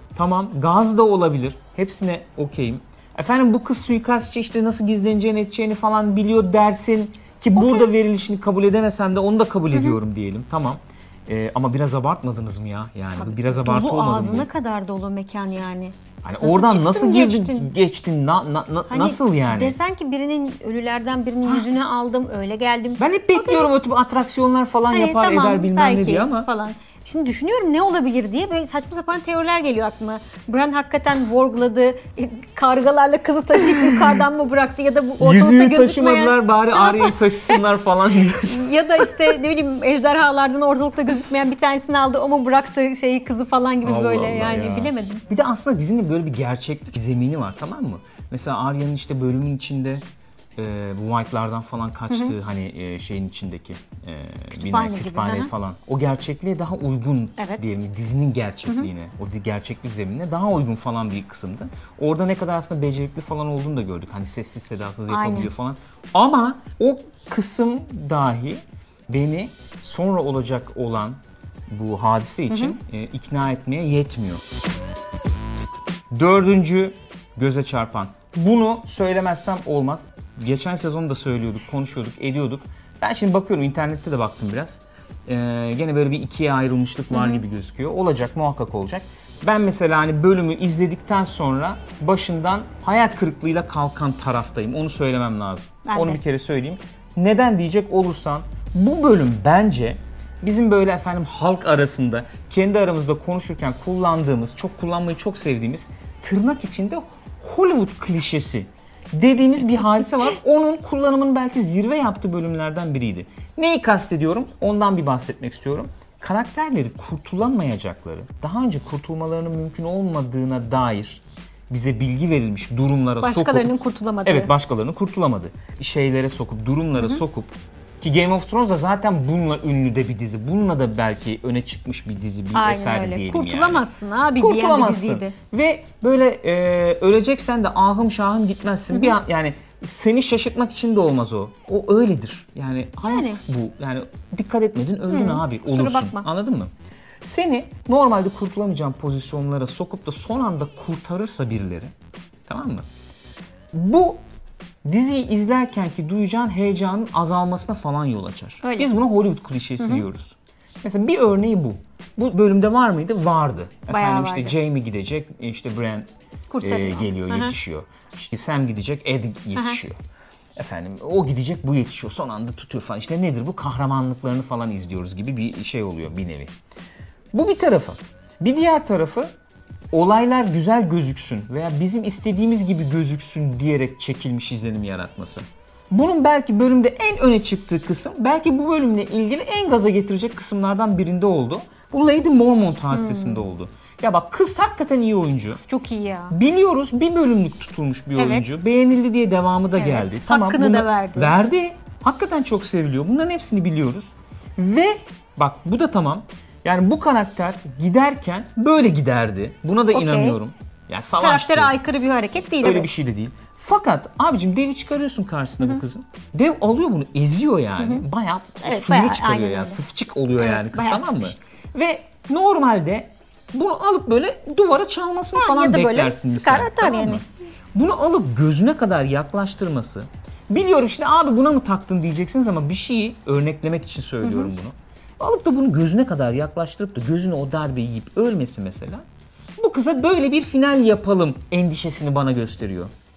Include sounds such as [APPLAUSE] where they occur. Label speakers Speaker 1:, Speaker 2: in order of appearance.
Speaker 1: Tamam gaz da olabilir. Hepsine okeyim. Efendim bu kız suikastçı işte nasıl gizleneceğini edeceğini falan biliyor dersin. Ki burada verilişini kabul edemesem de onu da kabul ediyorum diyelim. Tamam. Ee, ama biraz abartmadınız mı ya? Yani bu biraz abartı
Speaker 2: Dolu
Speaker 1: olmadı
Speaker 2: ağzına kadar dolu mekan yani.
Speaker 1: Hani
Speaker 2: Nasıl
Speaker 1: oradan nasıl girdin,
Speaker 2: geçtin?
Speaker 1: geçtin, na- na- na-
Speaker 2: Hani
Speaker 1: nasıl yani?
Speaker 2: Desen ki birinin ölülerden birinin yüzünü aldım öyle geldim.
Speaker 1: Ben hep bekliyorum o tip atraksiyonlar falan
Speaker 2: Hani
Speaker 1: yapar
Speaker 2: tamam,
Speaker 1: eder bilmem
Speaker 2: belki
Speaker 1: ne diye ama.
Speaker 2: falan. Şimdi düşünüyorum ne olabilir diye böyle saçma sapan teoriler geliyor aklıma. Bran hakikaten worgladı, e, kargalarla kızı taşıyıp [LAUGHS] yukarıdan mı bıraktı ya da bu ortalıkta
Speaker 1: Yüzüğü
Speaker 2: gözükmeyen
Speaker 1: taşımadılar bari Arya'yı taşısınlar falan [LAUGHS]
Speaker 2: ya da işte ne bileyim ejderhalardan ortalıkta gözükmeyen bir tanesini aldı o mu bıraktı şeyi kızı falan gibi
Speaker 1: Allah
Speaker 2: böyle
Speaker 1: Allah
Speaker 2: yani
Speaker 1: ya.
Speaker 2: bilemedim.
Speaker 1: Bir de aslında dizinin böyle bir gerçeklik zemini var tamam mı? Mesela Arya'nın işte bölümün içinde e, bu White'lardan falan kaçtığı hani e, şeyin içindeki e,
Speaker 2: Kütüphane
Speaker 1: bina,
Speaker 2: gibi,
Speaker 1: kütüphane
Speaker 2: hı hı.
Speaker 1: falan. O gerçekliğe daha uygun
Speaker 2: Evet.
Speaker 1: diyelim dizinin gerçekliğine, o di- gerçeklik zeminine daha uygun falan bir kısımdı. Orada ne kadar aslında becerikli falan olduğunu da gördük. Hani sessiz sedasız yapabiliyor
Speaker 2: Aynen.
Speaker 1: falan. Ama o kısım dahi beni sonra olacak olan bu hadise için e, ikna etmeye yetmiyor. Dördüncü göze çarpan. Bunu söylemezsem olmaz. Geçen sezon da söylüyorduk, konuşuyorduk, ediyorduk. Ben şimdi bakıyorum internette de baktım biraz. Ee, gene böyle bir ikiye ayrılmışlık var gibi gözüküyor. Olacak muhakkak olacak. Ben mesela hani bölümü izledikten sonra başından hayal kırıklığıyla kalkan taraftayım. Onu söylemem lazım.
Speaker 2: Ben
Speaker 1: Onu
Speaker 2: de.
Speaker 1: bir kere söyleyeyim. Neden diyecek olursan bu bölüm bence bizim böyle efendim halk arasında kendi aramızda konuşurken kullandığımız, çok kullanmayı çok sevdiğimiz tırnak içinde Hollywood klişesi dediğimiz bir hadise var. Onun kullanımının belki zirve yaptığı bölümlerden biriydi. Neyi kastediyorum? Ondan bir bahsetmek istiyorum. Karakterleri kurtulamayacakları, daha önce kurtulmalarının mümkün olmadığına dair bize bilgi verilmiş durumlara
Speaker 2: Başkalarının
Speaker 1: sokup
Speaker 2: kurtulamadığı.
Speaker 1: Evet başkalarını kurtulamadı. Şeylere sokup, durumlara sokup ki Game of Thrones da zaten bununla ünlü de bir dizi. Bununla da belki öne çıkmış bir dizi, bir eser
Speaker 2: Aynen öyle.
Speaker 1: diyelim yani.
Speaker 2: Kurtulamazsın abi diyen bir
Speaker 1: Kurtulamazsın.
Speaker 2: diziydi.
Speaker 1: Ve böyle e, öleceksen de ahım şahım gitmezsin. Bir an, yani seni şaşırtmak için de olmaz o. O öyledir. Yani hayat
Speaker 2: Yani.
Speaker 1: bu. Yani dikkat etmedin öldün abi.
Speaker 2: kusura
Speaker 1: Olursun.
Speaker 2: bakma.
Speaker 1: Anladın mı? Seni normalde kurtulamayacağın pozisyonlara sokup da son anda kurtarırsa birileri. Tamam mı? Bu diziyi izlerken ki duyacağın heyecanın azalmasına falan yol açar.
Speaker 2: Öyle.
Speaker 1: Biz buna Hollywood klişesi diyoruz. Mesela bir örneği bu. Bu bölümde var mıydı? Vardı.
Speaker 2: Bayağı
Speaker 1: Efendim işte
Speaker 2: vardı.
Speaker 1: Jamie gidecek, işte Bran e, geliyor,
Speaker 2: Hı hı.
Speaker 1: yetişiyor. İşte Sam gidecek, Ed yetişiyor. Efendim o gidecek, bu yetişiyor. Son anda tutuyor falan. İşte nedir bu? Kahramanlıklarını falan izliyoruz gibi bir şey oluyor bir nevi. Bu bir tarafı. Bir diğer tarafı olaylar güzel gözüksün veya bizim istediğimiz gibi gözüksün diyerek çekilmiş izlenim yaratması. Bunun belki bölümde en öne çıktığı kısım, belki bu bölümle ilgili en gaza getirecek kısımlardan birinde oldu. Bu Lady Mormont hadisesinde
Speaker 2: Hmm.
Speaker 1: oldu. Ya bak kız hakikaten iyi oyuncu.
Speaker 2: Çok iyi ya.
Speaker 1: Biliyoruz bir bölümlük tutulmuş bir
Speaker 2: Evet.
Speaker 1: oyuncu. Beğenildi diye devamı da
Speaker 2: Evet.
Speaker 1: geldi.
Speaker 2: Hakkını da verdi.
Speaker 1: Verdi. Hakikaten çok seviliyor. Bunların hepsini biliyoruz. Ve bak bu da tamam. Yani bu karakter giderken böyle giderdi. Buna da
Speaker 2: Okey.
Speaker 1: inanıyorum. Yani savaşçı.
Speaker 2: Karaktere aykırı bir hareket değil.
Speaker 1: Öyle
Speaker 2: evet.
Speaker 1: bir şey de değil. Fakat abicim devi çıkarıyorsun karşısına bu kızın. Dev alıyor bunu eziyor yani. Bayağı
Speaker 2: Evet,
Speaker 1: suyunu
Speaker 2: bayağı,
Speaker 1: çıkarıyor yani.
Speaker 2: öyle.
Speaker 1: Sıfçık oluyor
Speaker 2: Evet,
Speaker 1: yani kız tamam mı? Ve normalde bunu alıp böyle duvara çalmasını
Speaker 2: Ha,
Speaker 1: falan
Speaker 2: ya da böyle
Speaker 1: beklersin
Speaker 2: sıkar
Speaker 1: misal,
Speaker 2: atar yani.
Speaker 1: mı? Bunu alıp gözüne kadar yaklaştırması. Biliyorum şimdi abi buna mı taktın diyeceksiniz ama bir şeyi örneklemek için söylüyorum bunu. Alıp da bunu gözüne kadar yaklaştırıp da gözüne o darbeyi yiyip ölmesi mesela. Bu kıza böyle bir final yapalım endişesini bana gösteriyor.